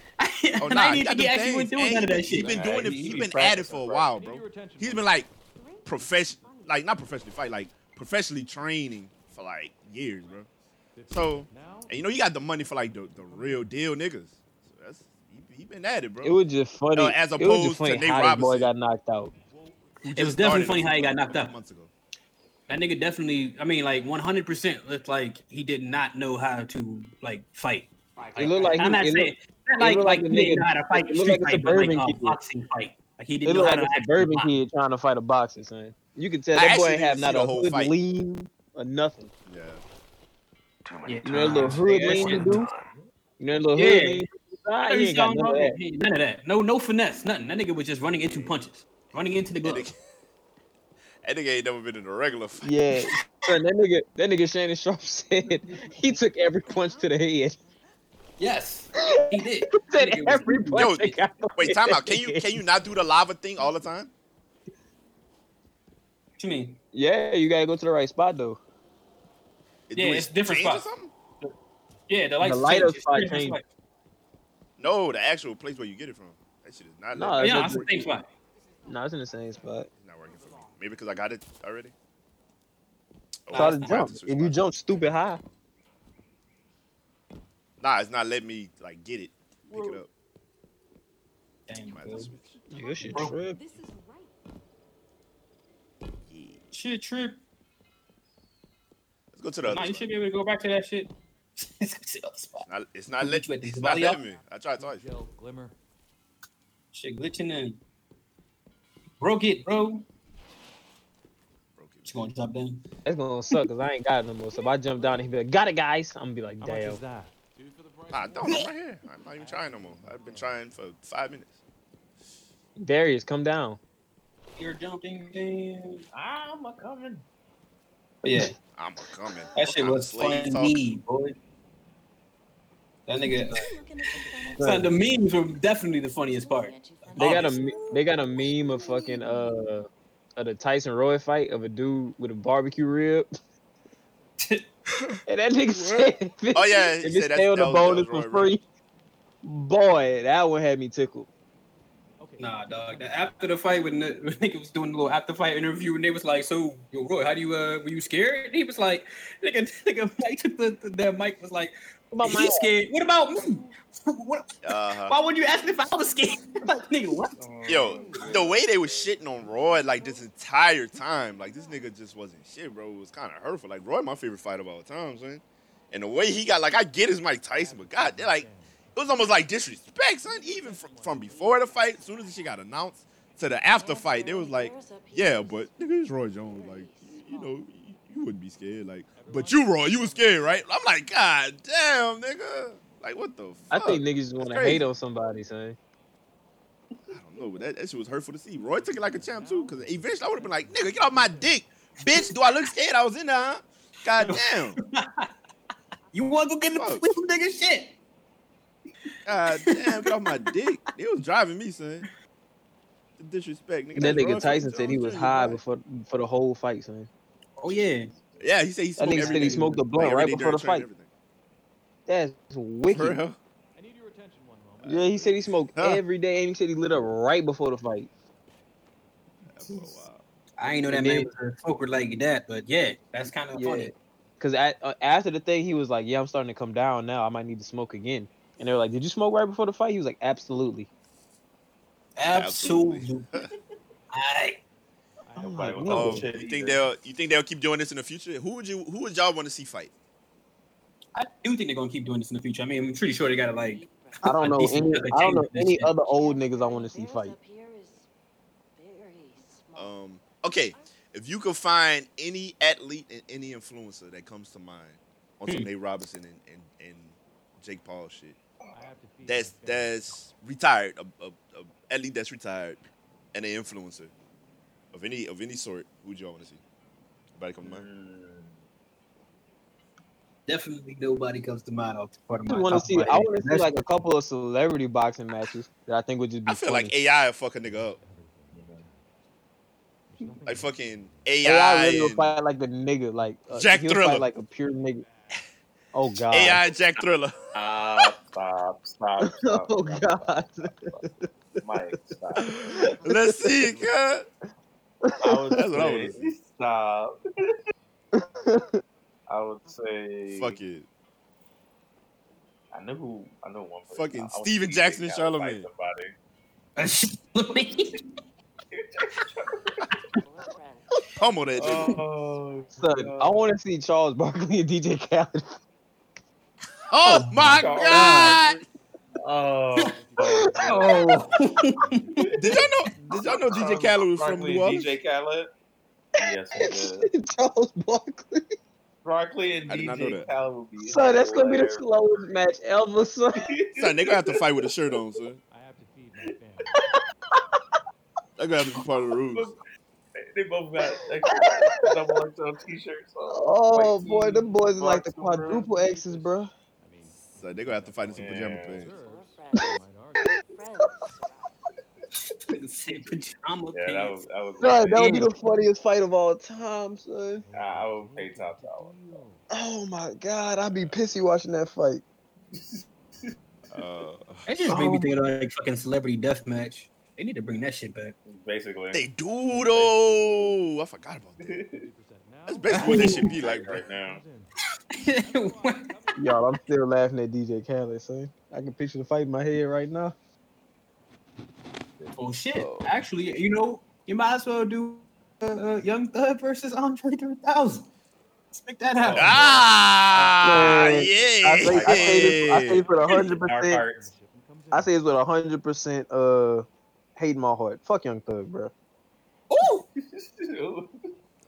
Oh, and nah, I he didn't got think he actually things, went doing and none of that shit. He been Nah, doing it. he- He he been at it for a bro. while, bro. He's been like profession, like not professionally fight, like professionally training for like years, bro. So, Now, and you know, you got the money for like the, the real deal niggas. So that's he, he been at it, bro. It was just funny. No, as it was opposed just funny to Nate how that boy got knocked out. Who It was definitely funny how he got knocked out. months ago. That nigga definitely. I mean, like 100 percent looked like he did not know how to like fight. It looked like I'm he- not saying looked- like looked like like he a didn't nigga- know how to fight it a looked like a fight, like suburban a kid. boxing fight. Like he didn't know looked how like to a actually suburban box. kid trying to fight a boxer, son. You can tell I that boy didn't have see not a whole hood fight. lean or nothing. Yeah. Yeah, You know that little hood nigga, that lean you do? You know that little Yeah. hood lean? Ah, he ain't got none of that. None of that. No, no finesse. Nothing. That nigga was just running into punches, running into the That glove. nigga, that nigga ain't never been in a regular fight. Yeah, son, that nigga, that nigga Shannon Sharpe said he took every punch to the head. Yes, he did. He That said nigga was- every punch. Yo, that got Wait, time out. Can you can you not do the lava thing all the time? What you mean? Yeah, you gotta go to the right spot though. It Yeah, it it's different change or spots. something? Yeah, the lights. lighter change. It's spot different changed. spots. No, the actual place where you get it from. That shit is not. No, letting- it's Yeah, not that's the good. same spot. No, it's in the same spot. it's not working for me. Maybe because I got it already. Oh, Try to have jump. switch If you spots. jump stupid high, nah, it's not letting me like get it, pick it up. Damn, Might as well switch. you should Bro. trip. This is right. Yeah. shit trip. Let's go to the other Nah, you spot. should be able to go back to that shit. Let's go to the other spot. Not, it's not Wait, letting. wait, It's not Bali letting me. I tried twice. gel glimmer. Shit glitching in. Broke it, bro. Broke You it. gonna drop down? That's gonna suck because I ain't got it no more. So if I jump down and he be like, "Got it, guys," I'm gonna be like, How much "Damn." is that? Two for the price Nah, don't. one. I'm right here. I'm not even trying no more. I've been trying for five minutes. Darius, come down. You're jumping down. I'm a coming. But yeah, I'm a coming. that What shit was slave talk? funny, boy. That nigga. Looking at the uh, memes were definitely the funniest part. They got a they got a meme of fucking uh of the Tyson Roy fight of a dude with a barbecue rib. and that nigga said, Oh, yeah, he if said it that- stay on that the was- that bonus was for free, boy, that one had me tickled. Okay. Nah, dog. The- After the fight, when the when nigga was doing the little after fight interview, and they was like, "So, yo, Roy, how do you uh, were you scared?" He was like, "Nigga, nigga, Mike took the, the that Mike was like, What about he's my- scared. What about me? what, Uh-huh. why would you ask me if I was scared? like, nigga, what? Yo, the way they was shitting on Roy like this entire time, like this nigga just wasn't shit, bro. It was kind of hurtful. Like Roy, my favorite fighter of all time, man. And the way he got, like, I get his Mike Tyson, but God, they're like, it was almost like disrespect, son. Even from, from before the fight, as soon as she got announced to the after fight, they was like, yeah, but nigga, it's Roy Jones. Like, you know, you, you wouldn't be scared. Like, but you, Roy, you was scared, right? I'm like, God damn, nigga. Like, what the fuck? I think niggas just want to hate on somebody, son. I don't know, but that, that shit was hurtful to see. Roy took it like a champ too, because eventually I would have been like, nigga, get off my dick, bitch. Do I look scared? I was in there, huh? God damn. You want to go get in the Fuck. with nigga shit? God damn, get off my dick. It was driving me, son. The disrespect, nigga. And that nigga Tyson said he was high boy. before for the whole fight, son. Oh yeah. Yeah, he said he That smoked nigga said he smoked a blunt every right before the fight. That's wicked. For real? I need your attention one moment. Yeah, he said he smoked Huh. every day, and he said he lit up right before the fight. That boy, wow. I ain't know that And man then- was a smoker like that, but yeah, that's kind of Yeah. funny. Cause at, uh, after the thing, he was like, "Yeah, I'm starting to come down now. I might need to smoke again." And they were like, "Did you smoke right before the fight?" He was like, "Absolutely." Absolutely. I I'm Nobody like, will no. talk Um, you think either. they'll you think they'll keep doing this in the future? Who would you who would y'all want to see fight? I do think they're gonna keep doing this in the future. I mean, I'm pretty sure they gotta like. I don't know any. of I don't know any shit. other old niggas I want to see fight. Um, okay, if you could find any athlete and any influencer that comes to mind on some Hmm. Nate Robinson and, and, and Jake Paul shit, I have to that's that's retired, a, a, a athlete that's retired, and an influencer of any of any sort. Who'd y'all want to see? Anybody come to mind? Mm, Definitely nobody comes to mind off the part of I want to see. I want to see like a couple of celebrity boxing matches that I think would just be. I feel funny. like AI will fuck a nigga up. Like fucking AI, AI really will and- fight like the nigga, like uh, Jack Thriller. fight like a pure nigga. Oh god. AI Jack Thriller. Stop, stop, stop, stop. Oh, stop, God. stop, stop. Mike, stop. Let's see, cut. I would That's what I say wanna stop. I would say Fuck it. I know who. I know one. person. Fucking I- I would Steven see Jackson Big and Al fight Charlamagne. somebody. Pummel that nigga. Oh, Son, I want to see Charles Barkley and DJ Khaled. Oh, my God. God! Oh, Oh, Did y'all know? Did y'all know DJ um, Khaled was from New and Orleans? DJ Khaled. Yes, I did. Charles Barkley. Broccoli and I did not know DJ. Khaled would be. Son, that's gonna be the hilarious. slowest match ever, son. Son, they gonna have to fight with a shirt on, son. I have to feed my family. That gonna to be part of the rules. They both got extra double XL t-shirts. on. Oh boy, tee, them boys are like the quadruple X's, bro. I mean, So they gonna have to fight in some pajama pants. sir, might argue. Say pajama Yeah, that pants. was that was. Son, that would be the funniest fight of all time, son. Nah, I would pay top dollar. Oh my god, I'd be pissy watching that fight. Uh, That just made me think of like fucking celebrity death match. They need to bring that shit back. Basically. they do though. I forgot about that. That's basically what they should be like, right now. Y'all, I'm still laughing at DJ Khaled, son. I can picture the fight in my head right now. oh shit! Actually, you know, you might as well do uh, uh, Young Thug versus Andre 3000. Let's make that happen. Ah, Man, yeah. I say, I say this, I say this with hundred percent. I say this with hundred percent. Uh, hate my heart. Fuck Young Thug, bro. Ooh,